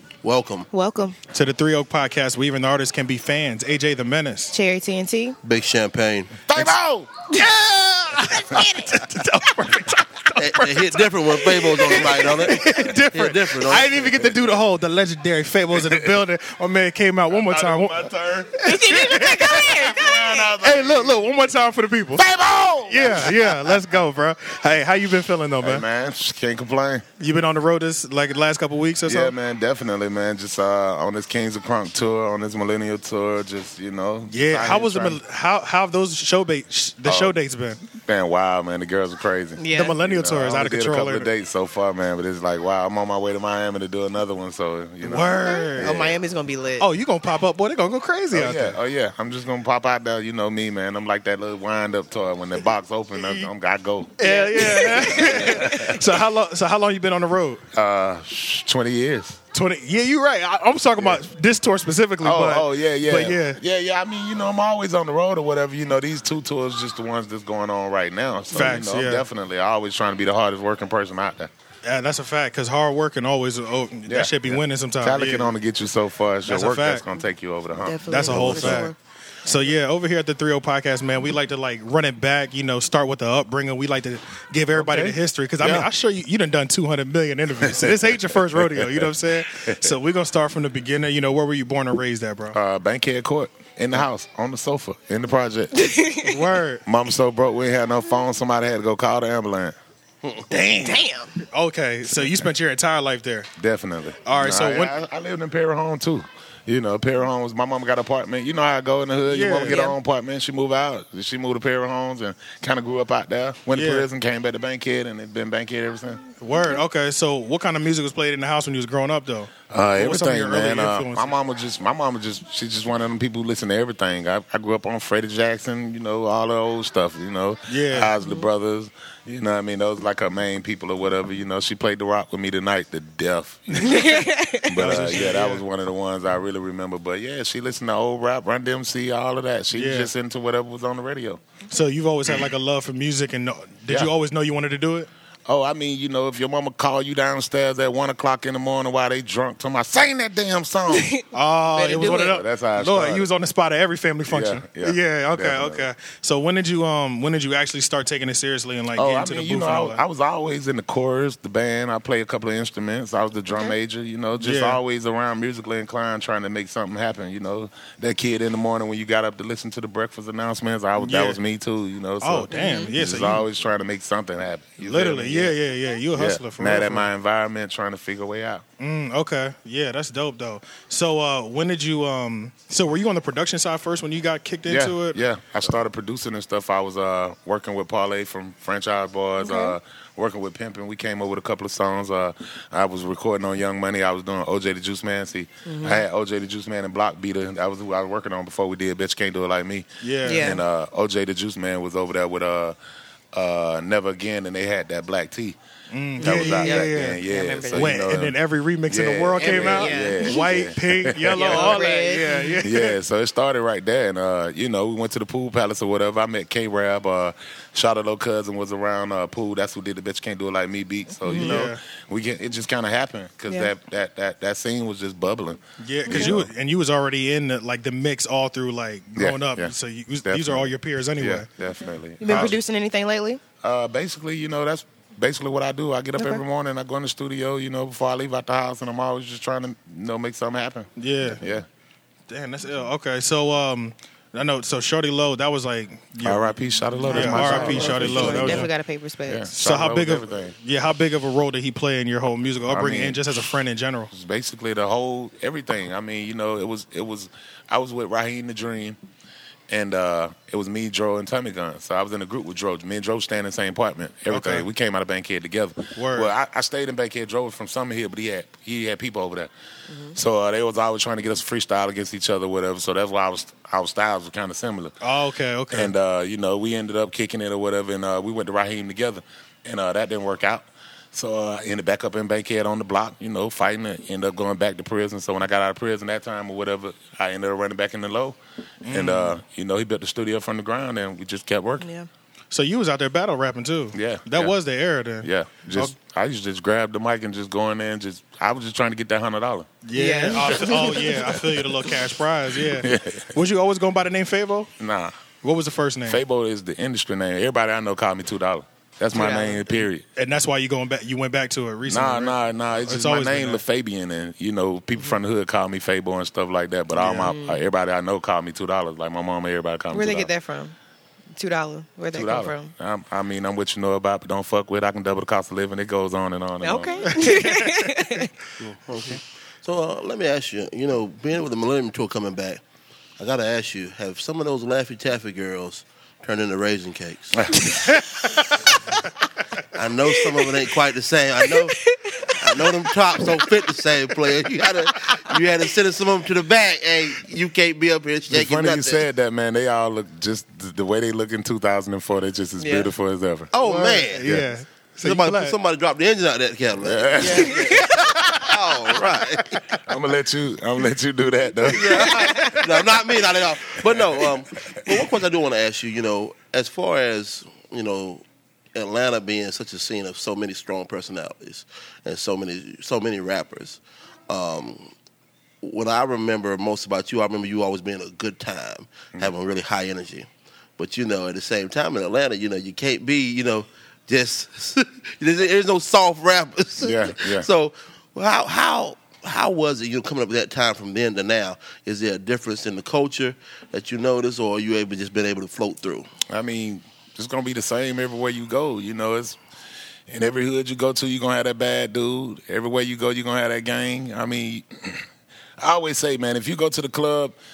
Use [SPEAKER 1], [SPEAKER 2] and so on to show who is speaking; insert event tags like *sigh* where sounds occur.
[SPEAKER 1] Welcome,
[SPEAKER 2] Welcome,
[SPEAKER 3] to the Three Oak Podcast. We even artists can be fans. AJ the Menace.
[SPEAKER 2] Cherry TNT.
[SPEAKER 1] Big Champagne.
[SPEAKER 4] Fabo.
[SPEAKER 1] *laughs* It, it hit different when Fabo's on the mic, don't it?
[SPEAKER 3] different.
[SPEAKER 1] Hit different, huh?
[SPEAKER 3] I didn't even get to do the whole the legendary fables in the
[SPEAKER 5] *laughs*
[SPEAKER 3] building. My man came out one more time.
[SPEAKER 5] My
[SPEAKER 3] *laughs*
[SPEAKER 5] turn.
[SPEAKER 3] Hey, look, look, one more time for the people.
[SPEAKER 5] Fable!
[SPEAKER 3] Yeah, yeah, let's go, bro. Hey, how you been feeling though,
[SPEAKER 5] Hey,
[SPEAKER 3] man?
[SPEAKER 5] man, can't complain.
[SPEAKER 3] You been on the road this like the last couple weeks or
[SPEAKER 5] Yeah,
[SPEAKER 3] something?
[SPEAKER 5] man, definitely, man. Just uh, on this Kings of Crunk tour, on this Millennial tour, just you know.
[SPEAKER 3] Yeah,
[SPEAKER 5] out
[SPEAKER 3] how
[SPEAKER 5] here
[SPEAKER 3] was the
[SPEAKER 5] trying-
[SPEAKER 3] mil- how how have those show ba- sh- the show dates been?
[SPEAKER 5] Man, wow, man, the girls are crazy.
[SPEAKER 2] Yeah.
[SPEAKER 3] The millennial
[SPEAKER 5] You know,
[SPEAKER 3] tour is
[SPEAKER 5] I
[SPEAKER 3] out
[SPEAKER 5] only
[SPEAKER 3] of
[SPEAKER 5] did
[SPEAKER 3] control.
[SPEAKER 5] A couple of
[SPEAKER 3] ain't it?
[SPEAKER 5] dates so far, man, but it's like wow, I'm on my way to Miami to do another one. So you know.
[SPEAKER 3] Word.
[SPEAKER 2] *laughs* Oh, Miami's gonna be lit.
[SPEAKER 3] Oh, you gonna pop up, boy? They gonna go crazy
[SPEAKER 5] Oh
[SPEAKER 3] out
[SPEAKER 5] yeah,
[SPEAKER 3] there.
[SPEAKER 5] oh yeah. I'm just gonna pop out there. You know me, man. I'm like that little wind up toy. When the box open, I'm, I'm I go.
[SPEAKER 3] Yeah, yeah. *laughs* so how long? So how long you been on the road?
[SPEAKER 5] Uh, sh- twenty years.
[SPEAKER 3] Twenty. Yeah, you're right. I, I'm talking about this tour specifically.
[SPEAKER 5] Oh,
[SPEAKER 3] but,
[SPEAKER 5] oh yeah, yeah,
[SPEAKER 3] But yeah,
[SPEAKER 5] yeah, yeah. I mean, you know, I'm always on the road or whatever. You know, these two tours just the ones that's going on right now. So,
[SPEAKER 3] Facts,
[SPEAKER 5] You know, I'm
[SPEAKER 3] yeah.
[SPEAKER 5] definitely always trying to be the hardest working person out there.
[SPEAKER 3] yeah, that's a fact. Cause hard work and always oh,
[SPEAKER 5] Yeah,
[SPEAKER 3] that should be
[SPEAKER 5] yeah.
[SPEAKER 3] winning sometimes.
[SPEAKER 5] Talent
[SPEAKER 3] Oh, yeah.
[SPEAKER 5] can only get you so far. It's your
[SPEAKER 3] That's a
[SPEAKER 5] work that's
[SPEAKER 3] fact.
[SPEAKER 5] gonna take you over the hump.
[SPEAKER 2] Definitely.
[SPEAKER 3] That's a whole
[SPEAKER 2] For sure.
[SPEAKER 3] fact. So yeah, over here at the 30 podcast, man, we like to like run it back, you know, start with the upbringing. We like to give everybody the history cuz I mean,
[SPEAKER 5] Yeah.
[SPEAKER 3] I sure you you done done 200 million interviews. So this ain't your first rodeo, you know what I'm *laughs* saying? So we're going to start from the beginning, you know, where were you born and raised at, bro?
[SPEAKER 5] Uh, Bankhead Court in the house on the sofa in the project.
[SPEAKER 3] *laughs* Word.
[SPEAKER 5] Mama so broke we ain't had no phone. Somebody had to go call the ambulance.
[SPEAKER 2] Damn.
[SPEAKER 3] Okay, so you spent your entire life there.
[SPEAKER 5] Definitely.
[SPEAKER 3] All right,
[SPEAKER 5] No,
[SPEAKER 3] so
[SPEAKER 5] I,
[SPEAKER 3] when-
[SPEAKER 5] I, I lived in Perry Home too. You know, Perry Homes. My mom got an apartment. You know how I go in the hood. Your
[SPEAKER 3] Yeah.
[SPEAKER 5] mom get
[SPEAKER 2] Yeah.
[SPEAKER 5] her own apartment. She moved out. She moved to Perry Homes and kind of grew up out there. Went
[SPEAKER 3] Yeah.
[SPEAKER 5] to prison, came back to Bankhead, and it's been Bankhead ever since.
[SPEAKER 3] Word. Okay, so what kind of music was played in the house when you was growing up though?
[SPEAKER 5] Uh,
[SPEAKER 3] What was some of
[SPEAKER 5] everything,
[SPEAKER 3] your
[SPEAKER 5] man.
[SPEAKER 3] early
[SPEAKER 5] Uh,
[SPEAKER 3] influences?
[SPEAKER 5] my mama just, my mama just, she's just one of them people who listen to everything. I, I grew up on Freddie Jackson, you know, all the old stuff, you know.
[SPEAKER 3] Yeah.
[SPEAKER 5] Isley Brothers, you know what I mean? Those like her main people or whatever, you know. She played the rock with me tonight, the *laughs*
[SPEAKER 3] *laughs*
[SPEAKER 5] death. but uh, yeah, that was one of the ones I really remember. But yeah, she listened to old rap, Run DMC, all of that. She was
[SPEAKER 3] Yeah.
[SPEAKER 5] just into whatever was on the radio.
[SPEAKER 3] So you've always had like a love for music and no- did
[SPEAKER 5] Yeah.
[SPEAKER 3] you always know you wanted to do it?
[SPEAKER 5] Oh, I mean, you know, if your mama call you downstairs at one o'clock in the morning while they drunk, tell 'em I sing that damn
[SPEAKER 3] *laughs*
[SPEAKER 5] song.
[SPEAKER 3] Oh,
[SPEAKER 2] Better
[SPEAKER 3] it was
[SPEAKER 2] do
[SPEAKER 3] one
[SPEAKER 2] it.
[SPEAKER 3] of them.
[SPEAKER 5] That's how I
[SPEAKER 3] Lord,
[SPEAKER 5] started.
[SPEAKER 3] you was on the spot at every family function. Yeah,
[SPEAKER 5] yeah,
[SPEAKER 3] okay,
[SPEAKER 5] definitely.
[SPEAKER 3] okay. So when did you um when did you actually start taking it seriously and like
[SPEAKER 5] Oh,
[SPEAKER 3] get
[SPEAKER 5] I
[SPEAKER 3] into
[SPEAKER 5] mean,
[SPEAKER 3] the
[SPEAKER 5] you
[SPEAKER 3] booth
[SPEAKER 5] know,
[SPEAKER 3] and
[SPEAKER 5] I
[SPEAKER 3] all
[SPEAKER 5] was,
[SPEAKER 3] that?
[SPEAKER 5] I was always in the chorus, the band. I played a couple of instruments. I was the drum major. You know, just
[SPEAKER 3] Yeah.
[SPEAKER 5] always around musically inclined, trying to make something happen. You know, that kid in the morning when you got up to listen to the breakfast announcements, I was,
[SPEAKER 3] Yeah.
[SPEAKER 5] that was me too. You know, so
[SPEAKER 3] Oh, damn. Yeah,
[SPEAKER 5] just
[SPEAKER 3] so you-
[SPEAKER 5] always trying to make something happen. You feel
[SPEAKER 3] Literally,
[SPEAKER 5] me?
[SPEAKER 3] yeah, yeah, yeah. You a hustler for
[SPEAKER 5] Mad
[SPEAKER 3] real.
[SPEAKER 5] at
[SPEAKER 3] for
[SPEAKER 5] my
[SPEAKER 3] real.
[SPEAKER 5] environment, trying to figure a way out.
[SPEAKER 3] Mm, okay, yeah, that's dope though. So uh, when did you um? So were you on the production side first when you got kicked
[SPEAKER 5] yeah,
[SPEAKER 3] into it?
[SPEAKER 5] Yeah, I started producing and stuff. I was uh, working with Parlay from Franchise Boys, uh, working with Pimpin. We came up with a couple of songs. Uh, I was recording on Young Money. I was doing OJ the Juice Man. See,
[SPEAKER 3] Mm-hmm.
[SPEAKER 5] I had OJ the Juice Man and Block Beater. That was who I was working on before we did Bitch Can't Do It Like Me.
[SPEAKER 3] Yeah.
[SPEAKER 2] Yeah.
[SPEAKER 5] And uh, OJ the Juice Man was over there with uh, uh, Never Again, and they had that black tea. that
[SPEAKER 3] Mm. yeah,
[SPEAKER 5] was out
[SPEAKER 3] yeah,
[SPEAKER 5] back
[SPEAKER 3] yeah.
[SPEAKER 5] then. Yeah.
[SPEAKER 2] I remember
[SPEAKER 5] so,
[SPEAKER 2] that.
[SPEAKER 5] you
[SPEAKER 3] When,
[SPEAKER 5] know,
[SPEAKER 3] and then every remix in the
[SPEAKER 5] yeah,
[SPEAKER 3] world came
[SPEAKER 2] every-
[SPEAKER 3] out. *laughs*
[SPEAKER 2] yeah.
[SPEAKER 3] White, pink, yellow, all
[SPEAKER 2] red.
[SPEAKER 3] that. Yeah, yeah.
[SPEAKER 5] yeah, so it started right there, and uh, you know, we went to the pool palace or whatever. I met K Rab, uh, shout out little cousin was around uh, pool. That's who did the bitch can't do it like me beat. So you
[SPEAKER 3] Mm-hmm. Yeah.
[SPEAKER 5] know, we get it just kind of happened because
[SPEAKER 2] Yeah.
[SPEAKER 5] that, that that that scene was just bubbling.
[SPEAKER 3] Yeah, because you was- and you was already in the, like the mix all through like
[SPEAKER 5] Yeah,
[SPEAKER 3] growing up.
[SPEAKER 5] yeah.
[SPEAKER 3] So you, these
[SPEAKER 5] Definitely.
[SPEAKER 3] are all your peers anyway.
[SPEAKER 5] Yeah, definitely.
[SPEAKER 2] You been
[SPEAKER 5] Uh,
[SPEAKER 2] producing anything lately?
[SPEAKER 5] Uh, basically, you know, that's basically what I do. I get up every morning, I go in the studio, you know, before I leave out the house, and I'm always just trying to, you know, make something happen.
[SPEAKER 3] Yeah.
[SPEAKER 5] Yeah.
[SPEAKER 3] Damn, that's ill. Okay, so um, I know. So Shorty Low, that was like your-
[SPEAKER 5] R.I.P. Shot it low. That's
[SPEAKER 3] Yeah,
[SPEAKER 5] my
[SPEAKER 3] R.I.P.
[SPEAKER 5] song.
[SPEAKER 3] Shawty Low. That was
[SPEAKER 2] Definitely
[SPEAKER 3] your-
[SPEAKER 2] got a paper space.
[SPEAKER 3] So
[SPEAKER 5] Shawty
[SPEAKER 3] how
[SPEAKER 5] Low
[SPEAKER 3] big
[SPEAKER 5] was
[SPEAKER 3] of
[SPEAKER 5] everything.
[SPEAKER 3] yeah, how big of a role did he play in your whole musical upbringing
[SPEAKER 5] mean-
[SPEAKER 3] and just as a friend in general?
[SPEAKER 5] was basically the whole everything. I mean, you know, it was it was I was with Raheem the Dream, and uh, it was me, Dro, and Tommy Gun. So I was in a group with Dro. Me and Dro staying in the same apartment. Everything.
[SPEAKER 3] Okay.
[SPEAKER 5] We came out of Bankhead together.
[SPEAKER 3] Word.
[SPEAKER 5] Well, I, I stayed in Bankhead. Dro was from Summer Hill, but he had he had people over there.
[SPEAKER 3] Mm-hmm.
[SPEAKER 5] So uh, they was always trying to get us freestyle against each other, whatever. So that's why I was, our styles were kind of similar.
[SPEAKER 3] Oh, okay, okay.
[SPEAKER 5] And uh, you know, we ended up kicking it or whatever, and uh, we went to Raheem together, and uh, that uh, didn't work out. So uh, I ended back up in Bankhead on the block, you know, fighting. And ended up going back to prison. So when I got out of prison that time or whatever, I ended up running back in the low. And uh, you know, he built the studio from the ground, and we just kept working.
[SPEAKER 2] Yeah.
[SPEAKER 3] So you was out there battle rapping too.
[SPEAKER 5] Yeah,
[SPEAKER 3] That
[SPEAKER 5] yeah.
[SPEAKER 3] was the era then.
[SPEAKER 5] Yeah, just I used to just grab the mic and just go in there and just I was just trying to get that hundred dollar.
[SPEAKER 3] Yeah. oh, oh, yeah. I feel you. The little cash prize.
[SPEAKER 5] *laughs*
[SPEAKER 3] Yeah. Was you always going by the name Favo?
[SPEAKER 5] Nah,
[SPEAKER 3] What was the first name?
[SPEAKER 5] Fable is the industry name. Everybody I know called me two dollar. That's my
[SPEAKER 2] $2.
[SPEAKER 5] name. Period.
[SPEAKER 3] and that's why you going back. You went back to it recently.
[SPEAKER 5] Nah,
[SPEAKER 3] right?
[SPEAKER 5] nah, nah. It's,
[SPEAKER 3] It's
[SPEAKER 5] just my
[SPEAKER 3] always been
[SPEAKER 5] name,
[SPEAKER 3] that.
[SPEAKER 5] LaFabian, and you know, people from the hood call me Fable and stuff like that. But all my uh, everybody I know called me two dollars. Like my mom, and everybody called me.
[SPEAKER 2] Where they
[SPEAKER 5] $2.
[SPEAKER 2] get that from? Two dollar. Where they
[SPEAKER 5] Two
[SPEAKER 2] come
[SPEAKER 5] dollars.
[SPEAKER 2] from?
[SPEAKER 5] I'm- I mean, I'm what you know about, but don't fuck with. I can double the cost of living. It goes on and on. And
[SPEAKER 2] Okay.
[SPEAKER 5] On.
[SPEAKER 1] Okay. So uh, let me ask you, you know, being with the Millennium Tour coming back, I got to ask you, have some of those Laffy Taffy girls turned into raisin *laughs* cakes? I know some of it ain't quite the same. I know I know them tops don't fit the same player. You had to you had to send some of them to the back. Hey, you can't be up here
[SPEAKER 5] It's
[SPEAKER 1] shaking
[SPEAKER 5] funny
[SPEAKER 1] nothing.
[SPEAKER 5] you said that, man. They all look just th- the way they look in 2004. They're just as
[SPEAKER 2] Yeah.
[SPEAKER 5] beautiful as ever.
[SPEAKER 1] oh
[SPEAKER 3] Word.
[SPEAKER 1] man.
[SPEAKER 3] Yeah. So you
[SPEAKER 1] somebody,
[SPEAKER 3] black.
[SPEAKER 1] somebody dropped the engine out of that Cadillac. *laughs* All right.
[SPEAKER 5] I'm gonna let you. I'm gonna let you do that
[SPEAKER 2] *laughs*
[SPEAKER 5] though.
[SPEAKER 1] no, not me, not at all. But no, um, but one question I do want to ask you, you know, as far as you know, Atlanta being such a scene of so many strong personalities and so many so many rappers, um, what I remember most about you, I remember you always being a good time,
[SPEAKER 5] Mm-hmm.
[SPEAKER 1] having really high energy. But you know, at the same time in Atlanta, you know, you can't be, you know, just *laughs* there's, there's no soft rappers.
[SPEAKER 5] Yeah,
[SPEAKER 1] *laughs*
[SPEAKER 5] yeah.
[SPEAKER 1] So how how how was it you know, coming up with that time from then to now? Is there a difference in the culture that you notice, or are you able just been able to float through?
[SPEAKER 5] I mean, it's gonna be the same everywhere you go. You know, it's in every hood you go to, you're gonna have that bad dude. Everywhere you go, you're gonna have that gang. I mean, *clears throat* I always say, man, if you go to the club